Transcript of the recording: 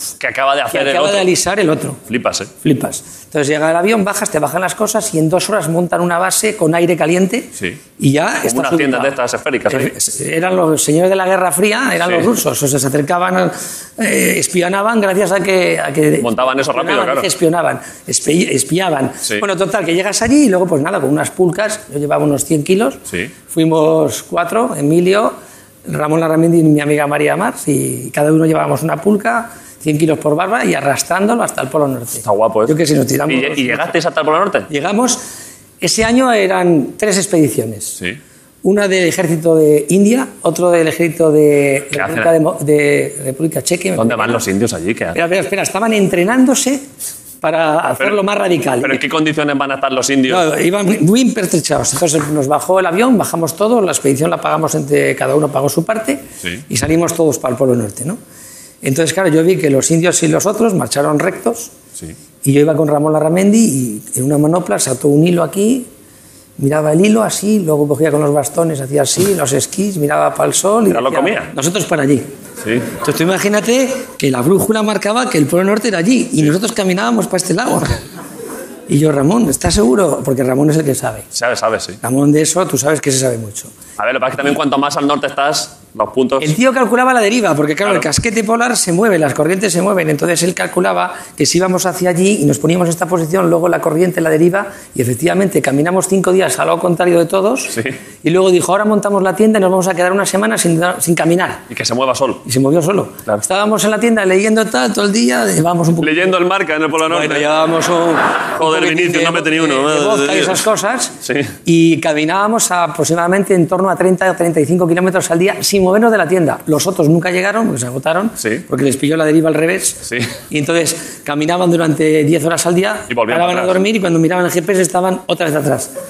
que acaba de que hacer el acaba otro. de alisar el otro. Flipas, ¿eh? Flipas. Entonces llega el avión, bajas, te bajan las cosas y en dos horas montan una base con aire caliente Sí. y ya Como estás unas tiendas ubicado. de estas esféricas. ¿eh? Eh, Eran los señores de la Guerra Fría, eran Sí. los rusos, o sea, se acercaban, eh, espionaban gracias a que... a que- Montaban eso rápido, espionaban, claro. Espionaban, espi- espiaban. Sí. Bueno, total, que llegas allí y luego, pues nada, con unas pulcas, yo llevaba unos 100 kilos, Sí. fuimos cuatro, Emilio, Ramón Larramendi y mi amiga María Mars, y cada uno llevábamos una pulca, 100 kilos por barba y arrastrándolo hasta el Polo Norte. Está guapo, ¿eh? Yo que si nos tiramos... ¿Y, lle- y llegasteis hasta el Polo Norte? Llegamos, ese año eran tres expediciones Sí. una del ejército de India, otro del ejército de ¿Qué hacen? República, de, Mo- de República Checa. me ¿Dónde parece. van los indios allí? ¿Qué hacen? Espera, espera, espera, estaban entrenándose para hacerlo más radical. ¿Pero en qué condiciones van a estar los indios? No, iban muy, muy impertrechados. Entonces nos bajó el avión, bajamos todos, la expedición la pagamos entre cada uno, pagó su parte Sí. y salimos todos para el Polo Norte. ¿no? Entonces, claro, yo vi que los indios y los otros marcharon rectos Sí. y yo iba con Ramón Larramendi y en una manopla saltó un hilo aquí, miraba el hilo así, luego cogía con los bastones, hacía así, los esquís, miraba para el sol y Pero lo decía, comía. nosotros para allí. Sí. Entonces tú imagínate que la brújula marcaba que el Polo Norte era allí y nosotros caminábamos para este lado. Y yo, Ramón, ¿estás seguro? Porque Ramón es el que sabe. Sabes, sabes, sí. Ramón de eso, tú sabes que se sabe mucho. A ver, lo que pasa es que también cuanto más al norte estás, los puntos... El tío calculaba la deriva, porque claro, Claro. el casquete polar se mueve, las corrientes se mueven, entonces él calculaba que si íbamos hacia allí y nos poníamos en esta posición, luego la corriente la deriva, y efectivamente caminamos cinco días al lado contrario de todos, Sí. y luego dijo, ahora montamos la tienda y nos vamos a quedar una semana sin, sin caminar. Y que se mueva sol. Y se movió solo. Claro. Estábamos en la tienda leyendo tal, todo el día, llevábamos un poco... Leyendo el marca en el Polo Norte. Bueno, llevábamos un... un Joder, poquitín Vinicius, de- no me tenía de- uno, de madre vodka de y Dios. esas cosas. Sí. Y caminábamos a aproximadamente en torno a 30 o 35 kilómetros al día sin movernos de la tienda. Los otros nunca llegaron porque se agotaron, Sí. porque les pilló la deriva al revés. Sí. Y entonces caminaban durante 10 horas al día, Y volvían paraban para a atrás. dormir y cuando miraban el GPS estaban otra vez atrás.